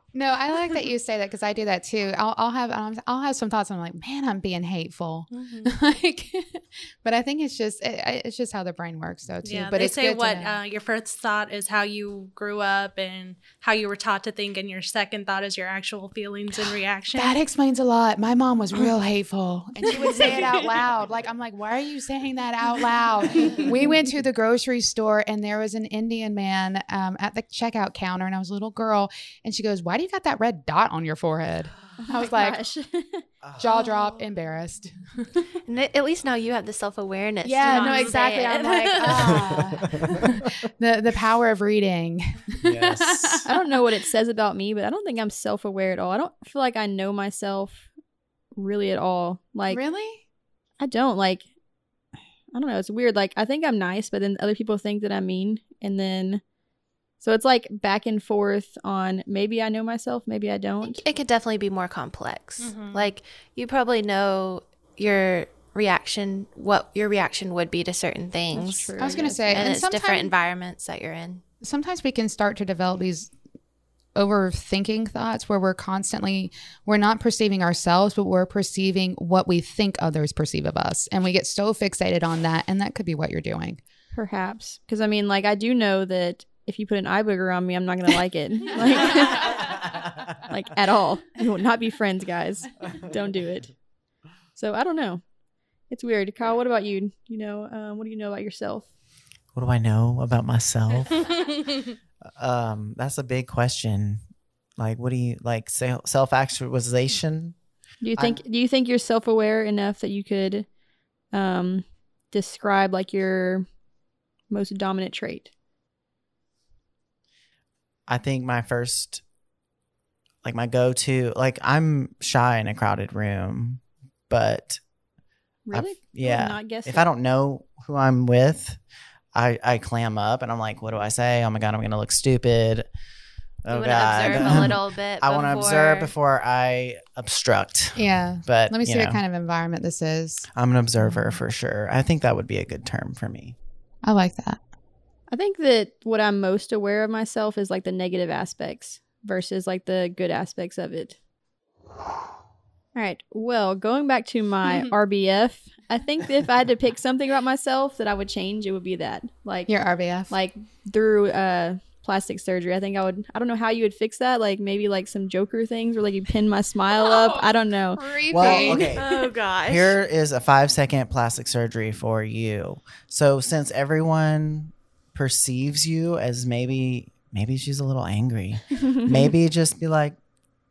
No, I like that you say that because I do that too. I'll, I'll have um, I'll have some thoughts. I'm like, man, I'm being hateful. Mm-hmm. like, but I think it's just it, I- it's just how the brain works though too. Yeah, but they it's say good to what know. uh, your first thought is how you grew up and how you were taught to think, and your second thought is your actual feelings and reaction. that explains a lot. My mom was real hateful, and she would say it out loud. Like, I'm like, why are you saying that out loud? we went to the grocery store, and there was an Indian man um, at the checkout counter, and I was a little girl, and she goes, "Why do you got that red dot on your forehead?" I was like, Gosh. jaw drop, embarrassed. And at least now you have the self awareness. Yeah, not no, say exactly. it. I'm like, "Oh, ah, the the power of reading. Yes. I don't know what it says about me, but I don't think I'm self aware at all. I don't feel like I know myself really at all. Like, really? I don't like. I don't know. It's weird. Like I think I'm nice, but then other people think that I'm mean, and then so it's like back and forth on maybe I know myself, maybe I I don't. think it could definitely be more complex. Mhm. Like you probably know your reaction, what your reaction would be to certain things, true. I was I gonna guess. say, and, and, it's different sometimes environments that you're in. sometimes we can start to develop these overthinking thoughts where we're constantly we're not perceiving ourselves, but we're perceiving what we think others perceive of us, and we get so fixated on that, and that could be what you're doing. Perhaps. Because I mean, like, I do know that if you put an eye booger on me, I'm not going to like it. like, like, at all. We will not be friends, guys. Don't do it. So I don't know. It's weird. Kyle, what about you? You know, um, what do you know about yourself? What do I know about myself? um, that's a big question. Like, what do you like? Self actualization. Do you think do you think you're self aware enough that you could um describe like your most dominant trait? I think my first, like my go to, like I'm shy in a crowded room, but I've- Really? I yeah. would not guess if that. I don't know who I'm with, I, I clam up and I'm like, what do I say? Oh my god, I'm gonna look stupid. You Oh want god, to observe a little bit. I want to observe before I obstruct. Yeah. But Let me see you know, what kind of environment this is. I'm an observer for sure. I think that would be a good term for me. I like that. I think that what I'm most aware of myself is like the negative aspects versus like the good aspects of it. All right. Well, going back to my RBF, I think if I had to pick something about myself that I would change, it would be that. Like Your RBF. like through uh plastic surgery. I think I would I don't know how you would fix that. Like maybe like some Joker things where like you pin my smile Oh. up. I don't know. Well, okay. Oh gosh. Here is a five second plastic surgery for you. So since everyone perceives you as maybe maybe she's a little angry, maybe just be like,